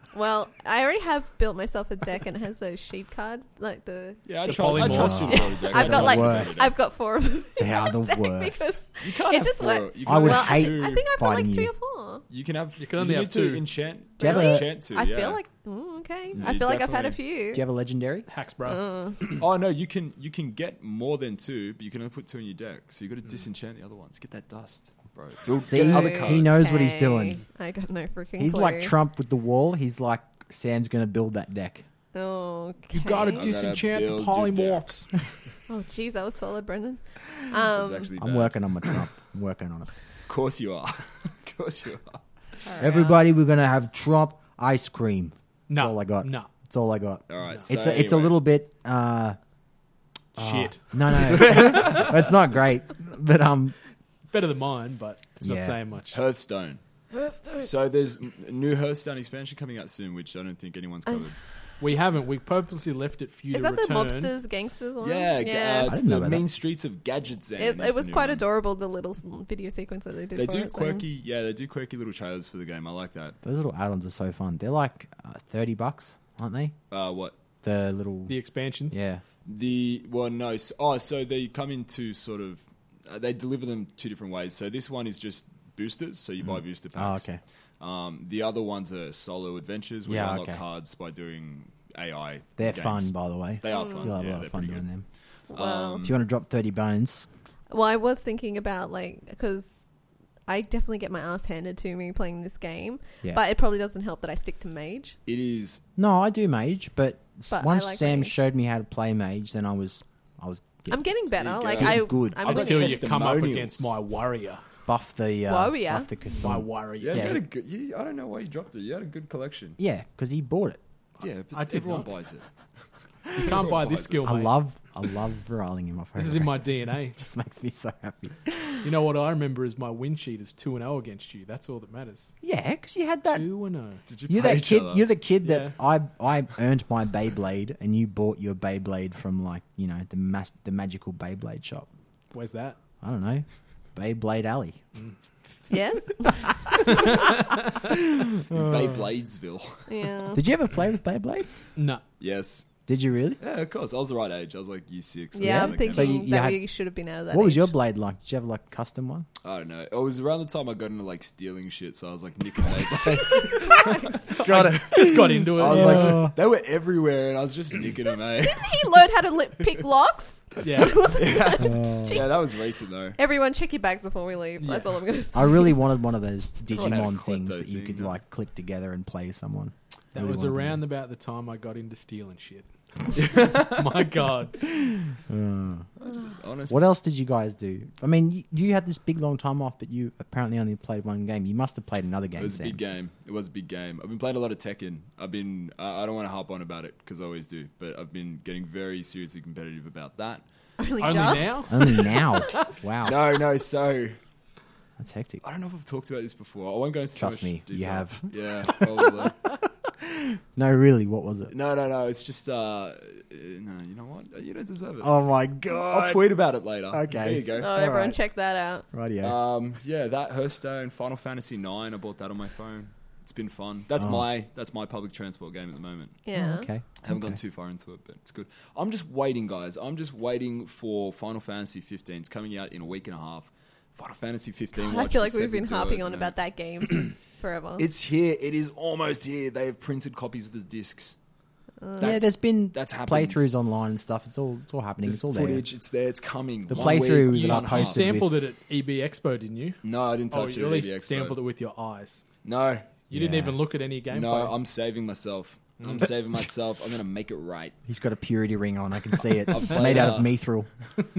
Well, I already have built myself a deck, and it has those sheep card, like the. Yeah, I, The try, I polymorphs. trust you. Brody. I've got like worst. I've got four of them. They are the worst. because you can't it have just four. worked. You can I would have Well, I, I hate two. think I've got like fighting three you. or four. You can have. You can only need have to two. enchant. Do you have a- enchant two. I yeah. feel like mm, okay. Yeah, I you feel like I've had a definitely- few. Do you have a legendary? Hacks, bro. Oh no, you can you can get more than two, but you can only put two in your deck. So you got to Mm. disenchant the other ones. Get that dust, bro. Build See, get other he cards. knows what he's Okay. doing. I got no freaking. He's clue. like Trump with the wall. He's like Sam's gonna build that deck. Okay. You gotta do- disenchant the build your deck. polymorphs. Oh, jeez, that was solid, Brendan. It's Um, actually I'm bad. working on my Trump. I'm working on it. Of course you are. of course you are. Everybody, we're gonna have Trump ice cream. No, That's all I got. no. That's all I got. All right. It's a, it's a little bit uh, Shit. No, no, it's not great. But um, Ah. Better than mine, but it's not Yeah. saying much. Hearthstone. So there's a new Hearthstone expansion coming out soon, which I don't think anyone's Uh, covered. We haven't. We purposely left it for you Is to that the return. mobsters gangsters one? yeah, g- Uh, it's didn't know the about mean that. streets of Gadgetzan. it, That's it the was new quite one. adorable. The little s- video sequence that they did. They for do it, so- quirky, yeah, they do quirky little trailers for the game. I like that. those little add-ons are so fun. They're like uh, thirty bucks, aren't they? Uh, what The little The expansions. yeah. The well, no. s oh, so they come in two sort of. Uh, they deliver them two different ways. So this one is just boosters, so you buy booster Oh, packs. okay. Um, the other ones are solo adventures. where Yeah, you unlock okay. cards by doing AI. They're games. fun, by the way. They are fun. You'll have yeah, a lot they're of fun pretty doing good. them. Well, If you want to drop thirty bones, well, I was thinking about like because I definitely get my ass handed to me playing this game, Yeah. but it probably doesn't help that I stick to mage. It is. no, I do mage, but, s- But I once like Sam mage. showed me how to play mage, then I was I was get, I'm getting better. you Like go. I, Good. I'm I've really Until you come up testimonials. against my warrior. buff the uh, Warrior. buff the Cthulhu. My warrior. Yeah, Yeah. You had a good, you, I don't know why you dropped it. You had a good collection. Yeah, because he bought it. Yeah, but I did everyone not. buys it. You can't buy this skill, I mate. love I love rolling him off. This is in my DNA. just makes me so happy. You know what I remember is my win sheet is 2 and 0 against you. That's all that matters. Yeah, because you had that. 2 and oh. 0. Did you? You're play that each kid. other? You're the kid that Yeah. I I earned my Beyblade, and you bought your Beyblade from like you know the mas- the magical Beyblade shop. Where's that? I don't know, Beyblade Alley. yes, Uh. Beybladesville. yeah. Did you ever play with Beyblades? No. yes. Did you really? Yeah, of course. I was the right age. I was like year six. or Yeah, I'm something like that. thinking So you- you that had- we should have been out of that. what was your age. blade like? Did you have like a custom one? I don't know. It was around the time I got into like stealing shit, so I was like nicking Beyblades. Got it. Just got into it. I was yeah. like, they were everywhere, and I was just nicking them. Eh? He learned how to li- pick locks. yeah. yeah, that was recent though. Everyone, check your bags before we leave. That's Yeah. all I'm going to say. I really wanted one of those had a Digimon klepto things that you thing, could yeah. like clip together and play someone. That Really was wanted around about the time I got into stealing shit. My God. Honestly, What else did you guys do? I mean, you, you had this big long time off, but you apparently only played one game. You must have played another game. it was a Sam. big game. It was a big game. I've been playing a lot of Tekken. I've been. I, I don't want to harp on about it because I always do, but I've been getting very seriously competitive about that. Only Only just. now? Only now. wow, No, no. So that's hectic. I don't know if I've talked about this before. I won't go into too Trust much me, you detail. have. Yeah, probably. No, really, what was it? no, no, no. It's just. uh No, you know what? You don't deserve it. Oh my god! I'll tweet about it later. Okay. There you go. Oh, everyone, check that out. Radio. Um, yeah, that Hearthstone, Final Fantasy Nine. I bought that on my phone. It's been fun. That's Oh. my that's my public transport game at the moment. Yeah. okay. I haven't gone too far into it, but it's good. I'm just waiting, guys. I'm just waiting for Final Fantasy 15. It's coming out in a week and a half. Final Fantasy 15. I watch feel we like said we've been we'd do harping it, on you know. about that game since forever. It's here. It is almost here. They have printed copies of the discs. yeah, Uh, That's- there's been that's happened. playthroughs online and stuff. It's all it's all happening. There's It's all footage. there. It's there. It's coming. The One week, playthrough one that I and a half. posted. sampled with- it at EB Expo, didn't you? No, I didn't touch Oh, it. you at at least the E expo. sampled it with your eyes. No, You didn't Yeah. even look at any gameplay. no. I'm saving myself. I'm saving myself. I'm gonna make it right. He's got a purity ring on. I can see it. it's played, made out uh, of mithril.